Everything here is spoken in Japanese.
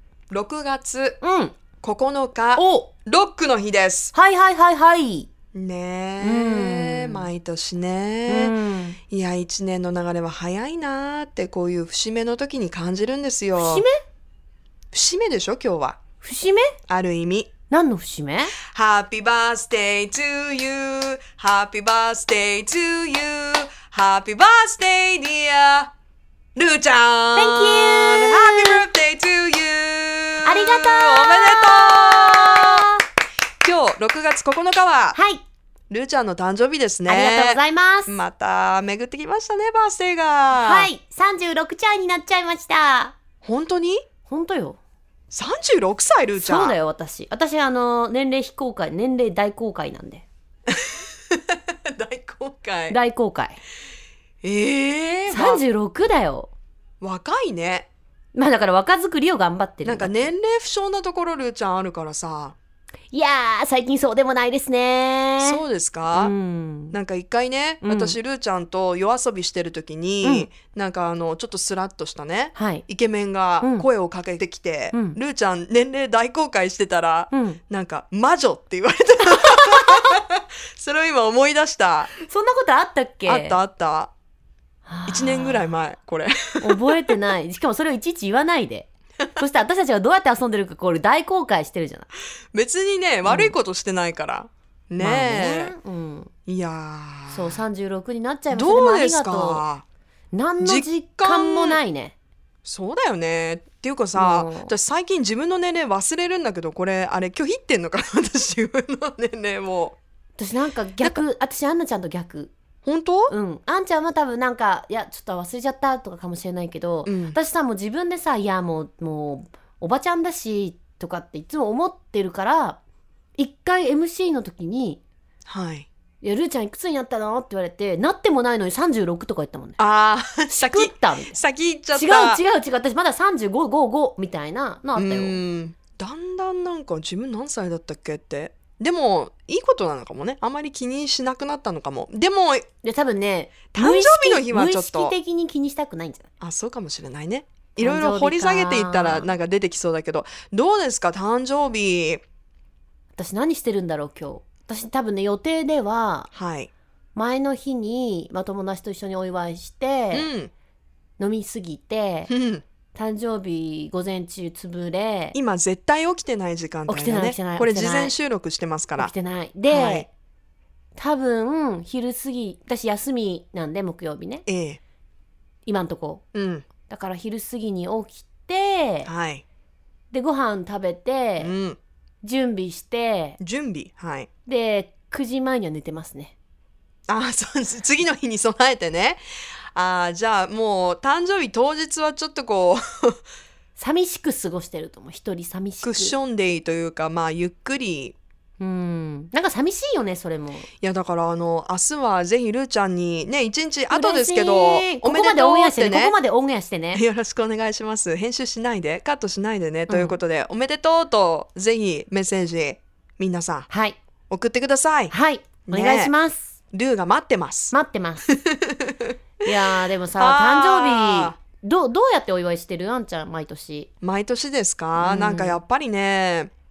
6月うん。 9日、おロックの日です。はいはいはいはい。ねえ、うん毎年うね。ん。いや、1年の流れは早いなーって、こういう節目の時に感じるんですよ。節目節目でしょ、今日は。節目ある意味。何の節目 Happy birthday to you. Happy birthday to you. Happy birthday, dear. ルーちゃん Thank you. !Happy birthday to you! ありがおめとうでとう今日6月9日は、はい。ルーちゃんの誕生日ですね。ありがとうございます。また巡ってきましたね、バースデーが。は。はい36歳になっちゃいました。本当にほんとよ。 ?36 歳、ルーちゃん。そうだよ、私。私、あの、年齢非公開、年齢大公開なんで。 大公開。大公開。ええー、わ36だよ。若いね。まあだから若作りを頑張ってる。なんか。年齢不詳なところルーちゃんあるからさ、いやー、最近そうでもないですね。そうですか、うん。なんか一回ね、うん私ルーちゃんと夜遊びしてる時に、なんかあのちょっとスラッとしたねはい。イケメンがうん声をかけてきて、うんルーちゃん年齢大公開してたら、うん。なんか魔女って言われ たそれを今思い出した、そんなことあったっけあったあったはあ1年ぐらい前これ 覚えてないしかもそれをいちいち言わないでそして私たちがどうやって遊んでるかこれ大公開してるじゃない別にね悪いことしてないから、ねまあえ、ねうん、いやーそう36になっちゃいましたどうですもありがとかう何の実感もないねそうだよね。っていうかさ、うん私最近自分の年齢忘れるんだけど、これ、あれ、拒否ってんのか な私、自分の年齢も。私なんか逆私アンナちゃんと逆本当うんあんちゃんは多分なんかいやちょっと忘れちゃったとかかもしれないけど、うん。私さもう自分でさいやもうもうおばちゃんだしとかっていつも思ってるから一回 MC の時にはい。 「いやルーちゃんいくつになったの?」って言われてなってもないのに36とか言ったもんねあー、 先、作ったみたい先行っちゃった。な違う違う違う私まだ3555みたいなのあったうよんだんだんなんか自分何歳だったっけって。でも、いいことなのかもね。あまり気にしなくなったのかも。でも、で多分ね誕生日の日はちょっと無意識的に気にしたくないんじゃないあ、そうかもしれないね。いろいろ掘り下げていった誕生ら日かなんか出てきそうだけど、どうですか誕生日。私何してるんだろう今日私多分ね予定でははい。前の日に、まあ、友達と一緒にお祝いしうて、ん。飲みすぎてうん。誕生日午前中潰れ今絶対起きてない時間帯起きてだないね起きてないこれ起き事てない前収録してますか起らきてないで、はい多分昼過ぎ私休みなんで木曜日ねええ今んとこうんだから昼過ぎに起きてはい、でご飯食べうて、ん、準備して準備はいで9時前には寝てますねあ そうです次の日に備えてねあーじゃあもう誕生日当日はちょっとこ う寂しく過ごしてると思う一人寂しくクッションデイというかまあゆっくりいうんなんか寂しいよねそれもやだからあの明日はぜひルーちゃんにね一日後ですけど嬉しいおこめこでまでとオうンエアっしててねここねまでオンエアしてねよろしくお願いします編集しないでカットしないでね、ということでおめでとうとぜひメッセージ皆さんはい送ってくださいはいお願いします、ルーが待ってます。待ってます いやーでもさ誕あ生日どうどうやってお祝いしてるあんちゃん毎年毎年ですか、うんなんかやっぱりね、